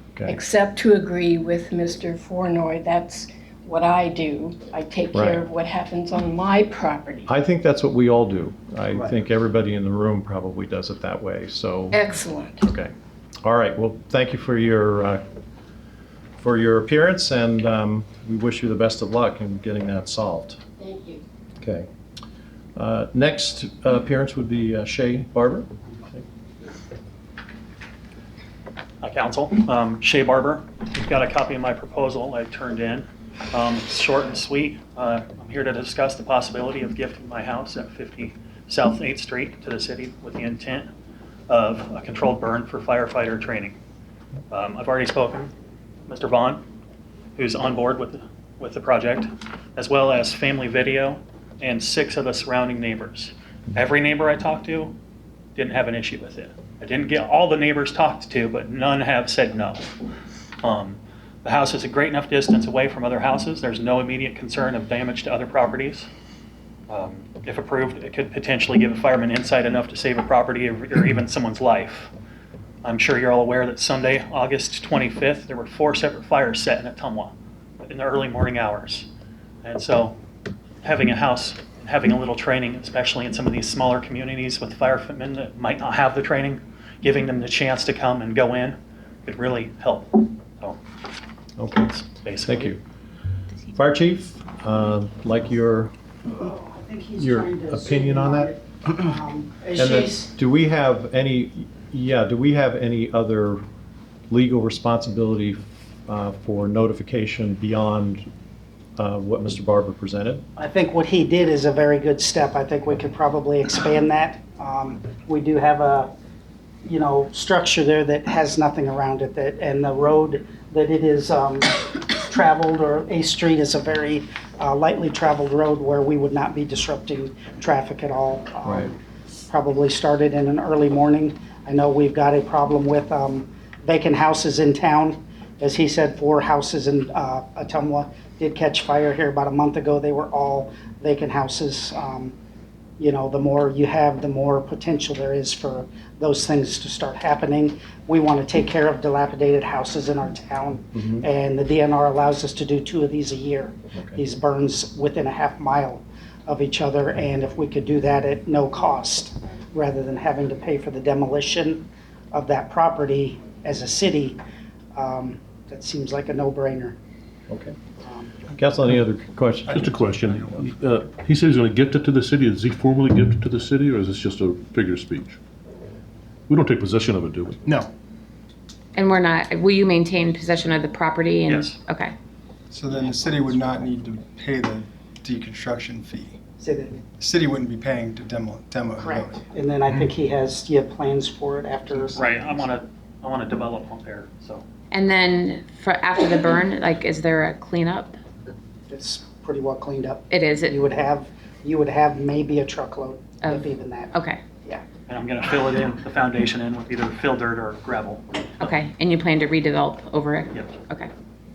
Okay, except to agree with Mr. Fornoy. That's what I do. I take Right. care of what happens on my property. I think that's what we all do. I Right. think everybody in the room probably does it that way, so, Excellent. okay. All right, well, thank you for your, uh, for your appearance, and um, we wish you the best of luck in getting that solved. Thank you. Okay. Uh, Next uh, appearance would be uh, Shay Barber. uh, council. Um, Shea Barber, you've got a copy of my proposal I turned in. Um, it's Short and sweet. Uh, I'm here to discuss the possibility of gifting my house at 50 South 8th Street to the city with the intent of a controlled burn for firefighter training. Um, I've already spoken, Mr. Vaughn, who's on board with, with the project, as well as Family Video and six of the surrounding neighbors. Every neighbor I talked to didn't have an issue with it. I didn't get all the neighbors talked to, but none have said no. Um, The house is a great enough distance away from other houses. There's no immediate concern of damage to other properties. Um, If approved, it could potentially give a fireman insight enough to save a property or or even someone's life. I'm sure you're all aware that Sunday, August 25th, there were four separate fires set in Atumwa in the early morning hours. And so having a house, having a little training, especially in some of these smaller communities with firemen that might not have the training, giving them the chance to come and go in could really help. So Okay, that's basically. thank you. Fire Chief, uh, like your, I think he's Your trying to opinion on that? signal it, um, and As she's, the- do we have any, yeah, do we have any other legal responsibility uh, for notification beyond uh, what Mr. Barber presented? I think what he did is a very good step. I think we could probably expand that. Um, We do have a, you know, structure there that has nothing around it that, and the road that it is um, traveled or a street is a very uh, lightly traveled road where we would not be disrupting traffic at all. Um, Right. Probably started in an early morning. I know we've got a problem with um, vacant houses in town. As he said, four houses in uh, Atumwa did catch fire here about a month ago. They were all vacant houses. Um, you know, the more you have, the more potential there is for those things to start happening. We want to take care of dilapidated houses in our town, and the DNR allows us to do two of these a year. These burns within a half mile of each other, and if we could do that at no cost, rather than having to pay for the demolition of that property as a city, um, that seems like a no-brainer. Okay. Council, any other questions? Just a question. Uh, He says he's going to gift it to the city. Does he formally gift it to the city, or is this just a figure of speech? We don't take possession of it, do we? No. And we're not, will you maintain possession of the property? and- Yes. Okay. So then the city would not need to pay the deconstruction fee. Say that The city wouldn't be paying to demo, demo the correct? building. And then I think he has, you have plans for it after? Right, I want to, I want to develop up there, so. And then for, after the burn, like, is there a cleanup? It's pretty well cleaned up. It is, You it, would have, you would have maybe a truckload, if Of- even that. okay, And I'm going to fill it in, the foundation in with either fill dirt or gravel. okay. And you plan to redevelop over it? Yep. Okay.